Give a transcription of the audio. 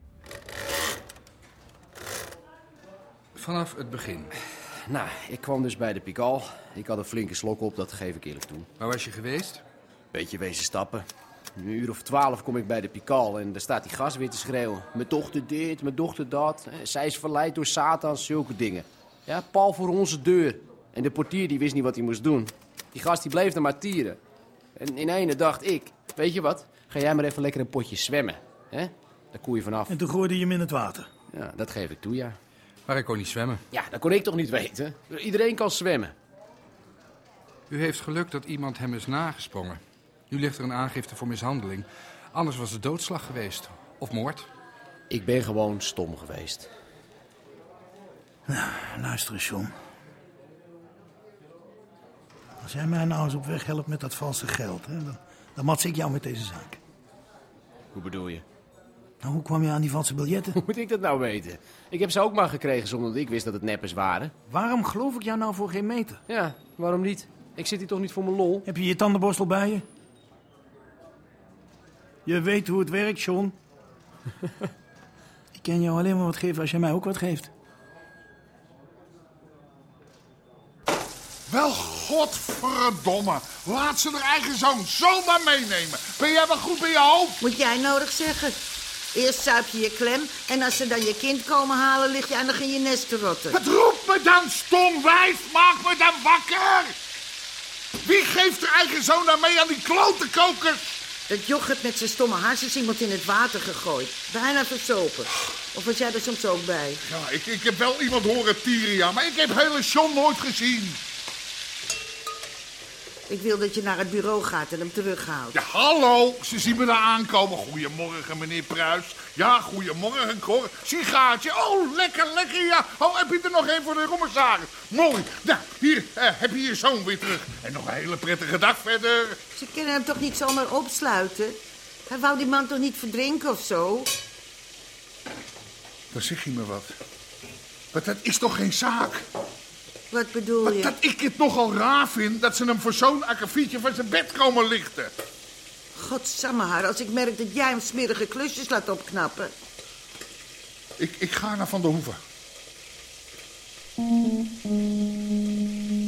Vanaf het begin. Nou, ik kwam dus bij de Pikal. Ik had een flinke slok op, dat geef ik eerlijk toe. Waar was je geweest? Beetje wezen stappen. Een uur of twaalf kom ik bij de Pikal en daar staat die gast weer te schreeuwen. Mijn dochter dit, mijn dochter dat. Eh, Zij is verleid door Satan, zulke dingen. Ja, pal voor onze deur. En de portier die wist niet wat hij moest doen. Die gast die bleef er maar tieren. En in ene dacht ik, weet je wat? Ga jij maar even lekker een potje zwemmen. Hè? Daar koe je vanaf. En toen gooide je hem in het water. Ja, dat geef ik toe, ja. Maar ik kon niet zwemmen. Ja, dat kon ik toch niet weten? Iedereen kan zwemmen. U heeft geluk dat iemand hem is nagesprongen. Nu ligt er een aangifte voor mishandeling. Anders was het doodslag geweest. Of moord. Ik ben gewoon stom geweest. Nou, Luister eens, John. Als jij mij nou eens op weg helpt met dat valse geld, hè, dan, dan mats ik jou met deze zaak. Hoe bedoel je? Nou, hoe kwam je aan die valse biljetten? Hoe moet ik dat nou weten? Ik heb ze ook maar gekregen zonder dat ik wist dat het neppers waren. Waarom geloof ik jou nou voor geen meter? Ja, waarom niet? Ik zit hier toch niet voor mijn lol? Heb je je tandenborstel bij je? Je weet hoe het werkt, John. ik kan jou alleen maar wat geven als jij mij ook wat geeft. Wel, godverdomme. Laat ze haar eigen zoon zomaar meenemen. Ben jij wel goed bij je hoofd? Moet jij nodig zeggen. Eerst zuip je je klem en als ze dan je kind komen halen, lig je eindig in je nest te rotten. Wat roept me dan, stom wijf? Maak me dan wakker. Wie geeft haar eigen zoon nou mee aan die klote kokers? Dat yoghurt met zijn stomme hars is iemand in het water gegooid. Bijna verzopen. Of was jij er soms ook bij? Ja, ik, ik heb wel iemand horen tieren, ja, maar ik heb hele John nooit gezien. Ik wil dat je naar het bureau gaat en hem terughaalt. Ja, hallo. Ze zien me daar aankomen. Goedemorgen, meneer Pruis. Ja, goedemorgen, Cor. Sigaartje. Oh, lekker, lekker, ja. Oh, heb je er nog één voor de commissaris? Mooi. Nou, hier eh, heb je je zoon weer terug. En nog een hele prettige dag verder. Ze kunnen hem toch niet zomaar opsluiten? Hij wou die man toch niet verdrinken of zo? Dan zeg je me wat. Maar dat is toch geen zaak? Wat bedoel je? Dat ik het nogal raar vind dat ze hem voor zo'n akkefietje van zijn bed komen lichten. Godsamme haar, als ik merk dat jij hem smerige klusjes laat opknappen. Ik, ik ga naar Van der Hoeven.